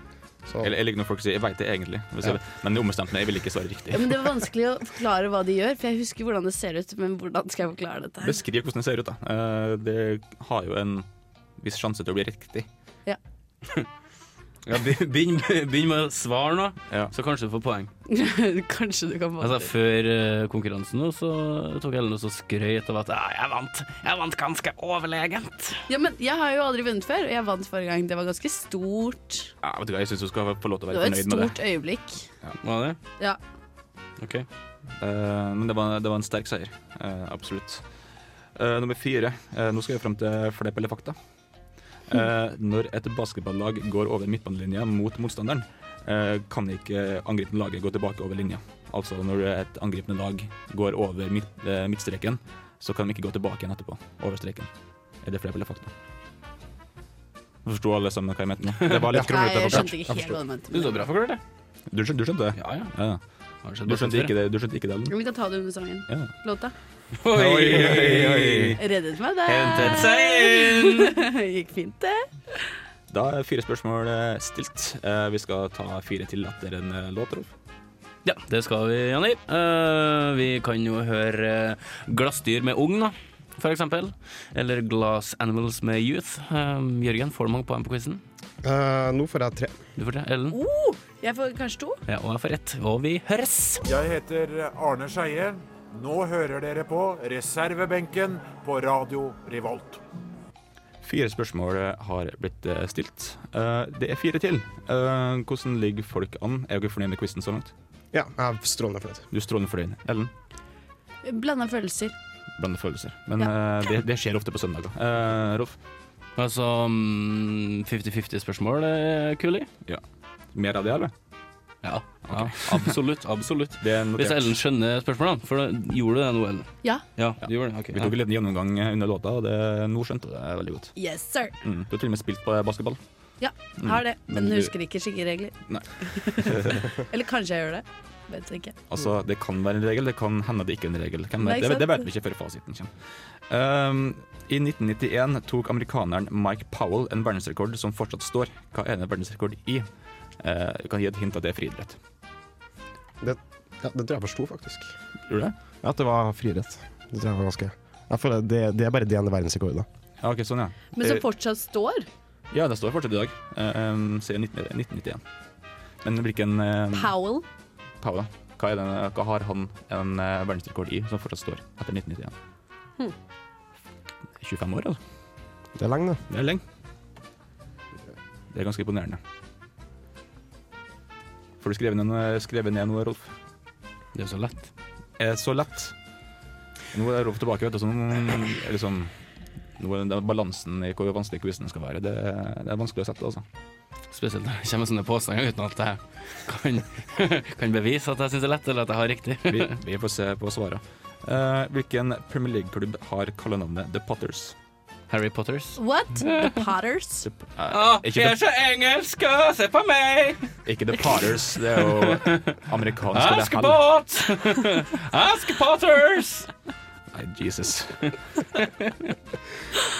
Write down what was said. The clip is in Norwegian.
Så- Jeg, jeg liker når folk sier 'jeg veit det egentlig', hvis jeg, men jeg ombestemte meg. Jeg ville ikke svare riktig. Ja, men det var vanskelig å forklare hva de gjør, for jeg husker hvordan det ser ut. Men hvordan skal jeg forklare dette? her? Beskriv hvordan det ser ut, da. Eh, Det har jo en viss sjanse til å bli riktig. Ja. Ja, be- Begynn begynn med å svare nå, Ja. så kanskje du får poeng. Kanskje du kan Altså, bare før eh, konkurransen nå, så tok Ellen også skrøyt av at «Ja, 'jeg vant, jeg vant ganske overlegent'. Ja, men jeg har jo aldri vunnet før, og jeg vant forrige gang. Det var ganske stort. Ja, vet du hva, Jeg syns du skal få lov til å Det være var et fornøyd med det. stort øyeblikk. Var det? Ja. OK. Eh, Men det var, det var en sterk seier. Eh, Absolutt. Eh, Nummer fire. Eh, Nå skal vi fram til fleip eller fakta. Eh, Når et basketballag går over midtbanelinja mot motstanderen, eh, kan ikke angripende laget gå tilbake over linja. Altså når et angripende lag går over midt, eh, midtstreken, så kan de ikke gå tilbake igjen etterpå. Over streken. Er det fleip eller fakta? Forsto alle sammen hva jeg mente nå? Det var litt Nei, kronglete. jeg forklart. skjønte ikke helt hva du mente. Du så bra forklart, det. Du skjønte, du skjønte det? Ja, ja. Ja, ja. Har skjedd Du bra skjønte før. ikke det, du skjønte ikke det? Ellen? Vi kan ta det under sangen. Ja. Låta. Oi, oi, oi. Reddet meg Hentet der. seg inn! Gikk fint, det. Da er fire spørsmål eh, stilt. Eh, Vi skal ta fire til etter en eh, låt. Rolf. Ja, det skal vi, Janni. Eh, vi kan jo høre eh, glassdyr med ung, da, for eksempel. Eller Glass Animals med Youth. Eh, Jørgen, får du mange poeng på quizen? Eh, nå får jeg tre. Du får det. Ellen? Oh, jeg får kanskje to. Ja, og jeg får ett. Og vi høres! Jeg heter Arne Skeie. Nå hører dere på reservebenken på Radio Revolt. Fire spørsmål eh, har blitt eh, stilt. Eh, Det er fire til. Eh, Hvordan ligger folk an? Er dere fornøyd med quizen så langt? Ja, jeg er strålende fornøyd. Du er strålende fornøyd. Ellen? Blanda følelser. Blande følelser. Men eh, det, det skjer ofte på søndager. Eh, Rolf? Altså mm, 50-50-spørsmål er kul i. Mer av det, eller? Ja. ja absolutt. absolutt. Det er Hvis Ellen notert. skjønner spørsmålene, for da gjorde du det nå, Ellen? Ja. Ja, du gjorde det. ok. Vi tok en liten gjennomgang eh, under låta, og det, nå skjønte jeg det veldig godt. Yes, sir. Mm. Du har til og med spilt på basketball. Mm. Ja, har det. Men Men du- husker ikke skikkeregler. Nei. Eller kanskje jeg gjør det. Vet ikke. Altså, det kan være en regel, det kan hende det ikke er en regel. Hvem Mm. vet? Nei, Det, ikke sant? det vet vi ikke før fasiten kommer. Um, I 1991 tok amerikaneren Mike Powell en verdensrekord som fortsatt står. Hva er det en verdensrekord i? Eh, jeg kan gi et hint at det er friidrett. Ja, det tror jeg forsto, faktisk. Gjorde du det? Ja, At det var friidrett. Det tror jeg var ganske jeg føler det, det er bare det ene verdensrekordet. Ja, ok, sånn ja. Men som Eh, fortsatt står. Ja, det står fortsatt i dag. Eh, um, siden 19, 1991. Men hvilken eh, Powell. Powell, da? Hva, er den, hva har han en eh, verdensrekord i som fortsatt står etter 1991? Hm. 25 år, altså. Det er lenge, det. Det er lenge. Det er ganske imponerende. Får du skrevet ned, noe- skrevet ned noe, Rolf? Det er så lett. Er Eh, så lett. Nå er Rolf tilbake, vet du, så nå er liksom nå er det balansen i hvor vanskelig quizene skal være. Det, er- det er vanskelig å sette, altså. Spesielt når det kommer sånne påstander uten at jeg kan, kan bevise at jeg syns det er lett, eller at jeg har riktig. Vi, vi får se på svarene. Eh, hvilken Premier League-klubb har kallenavnet The Potters? Harry Potters. What? The Potters. The, eh, jeg ikke, så engelsk, og se på meg! the, ikke The Potters, det er jo amerikansk. og det er hell. Askepott! Askepotters! Nei, Jesus. Du er fæl.